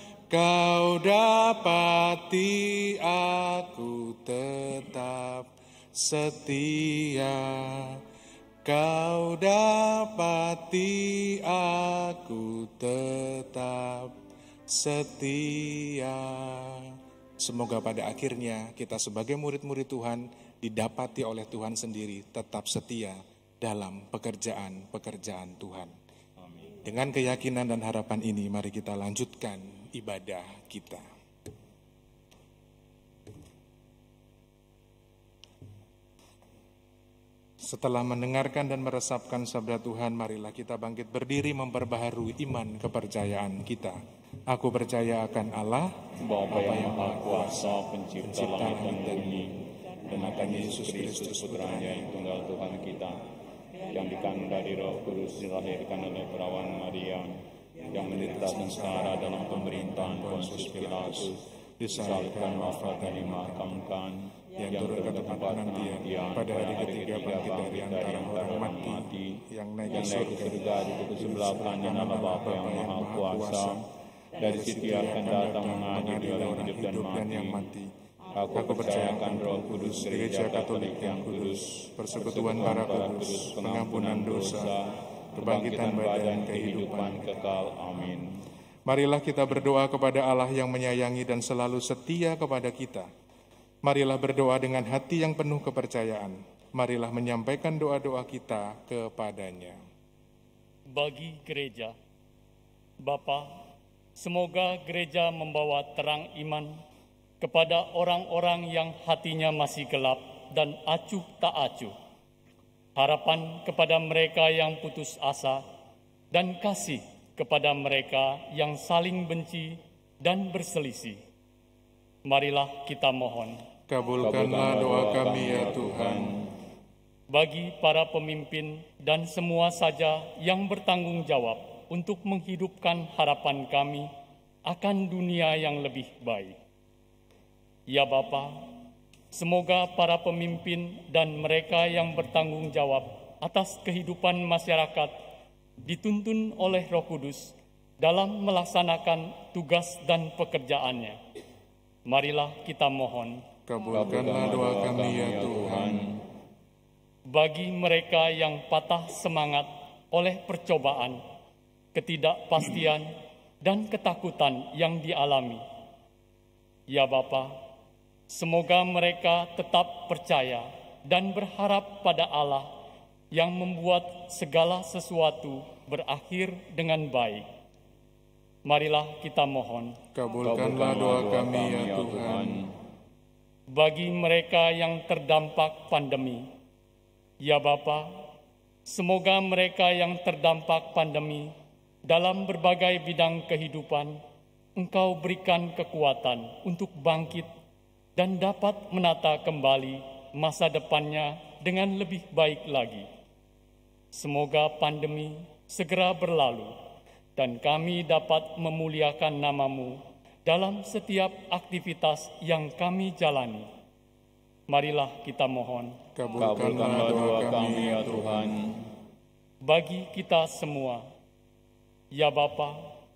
kau dapati aku tetap setia. Kau dapati aku tetap setia. Semoga pada akhirnya kita sebagai murid-murid Tuhan didapati oleh Tuhan sendiri tetap setia dalam pekerjaan-pekerjaan Tuhan. Dengan keyakinan dan harapan ini mari kita lanjutkan ibadah kita. Setelah mendengarkan dan meresapkan sabda Tuhan, marilah kita bangkit berdiri memperbaharui iman kepercayaan kita. Aku percaya akan Allah, Bapa yang Maha Kuasa, pencipta langit dan bumi, dan akan Yesus Kristus putranya yang tunggal Tuhan kita, yang dikandung dari roh kudus dilahirkan oleh perawan Maria, yang menderita sengsara dalam pemerintahan Pontius Pilatus, disalibkan wafat dan dimakamkan, yang turun ke tempat penantian, pada hari ketiga bangkit dari antara orang mati, yang naik ke surga, duduk sebelah kanan Allah Bapa yang Maha Kuasa, dari situ akan datang mengadili orang hidup dan mati. Aku percayakan roh kudus, gereja katolik yang kudus, persekutuan para kudus, pengampunan dosa, kebangkitan badan, kehidupan kekal. Amin. Marilah kita berdoa kepada Allah yang menyayangi dan selalu setia kepada kita. Marilah berdoa dengan hati yang penuh kepercayaan. Marilah menyampaikan doa-doa kita kepadanya. Bagi gereja, Bapa, semoga gereja membawa terang iman kepada orang-orang yang hatinya masih gelap dan acuh tak acuh. Harapan kepada mereka yang putus asa dan kasih kepada mereka yang saling benci dan berselisih. Marilah kita mohon. Kabulkanlah doa kami ya Tuhan. Bagi para pemimpin dan semua saja yang bertanggung jawab untuk menghidupkan harapan kami akan dunia yang lebih baik. Ya Bapa, semoga para pemimpin dan mereka yang bertanggung jawab atas kehidupan masyarakat dituntun oleh Roh Kudus dalam melaksanakan tugas dan pekerjaannya. Marilah kita mohon. Kabulkanlah doa kami ya Tuhan. Bagi mereka yang patah semangat oleh percobaan, ketidakpastian, dan ketakutan yang dialami. Ya Bapa, Semoga mereka tetap percaya dan berharap pada Allah yang membuat segala sesuatu berakhir dengan baik. Marilah kita mohon. Kabulkanlah doa kami ya Tuhan. Bagi mereka yang terdampak pandemi, ya Bapa, semoga mereka yang terdampak pandemi dalam berbagai bidang kehidupan, Engkau berikan kekuatan untuk bangkit dan dapat menata kembali masa depannya dengan lebih baik lagi. Semoga pandemi segera berlalu dan kami dapat memuliakan namamu dalam setiap aktivitas yang kami jalani. Marilah kita mohon. Kabulkanlah doa kami ya Tuhan. Bagi kita semua, ya Bapa,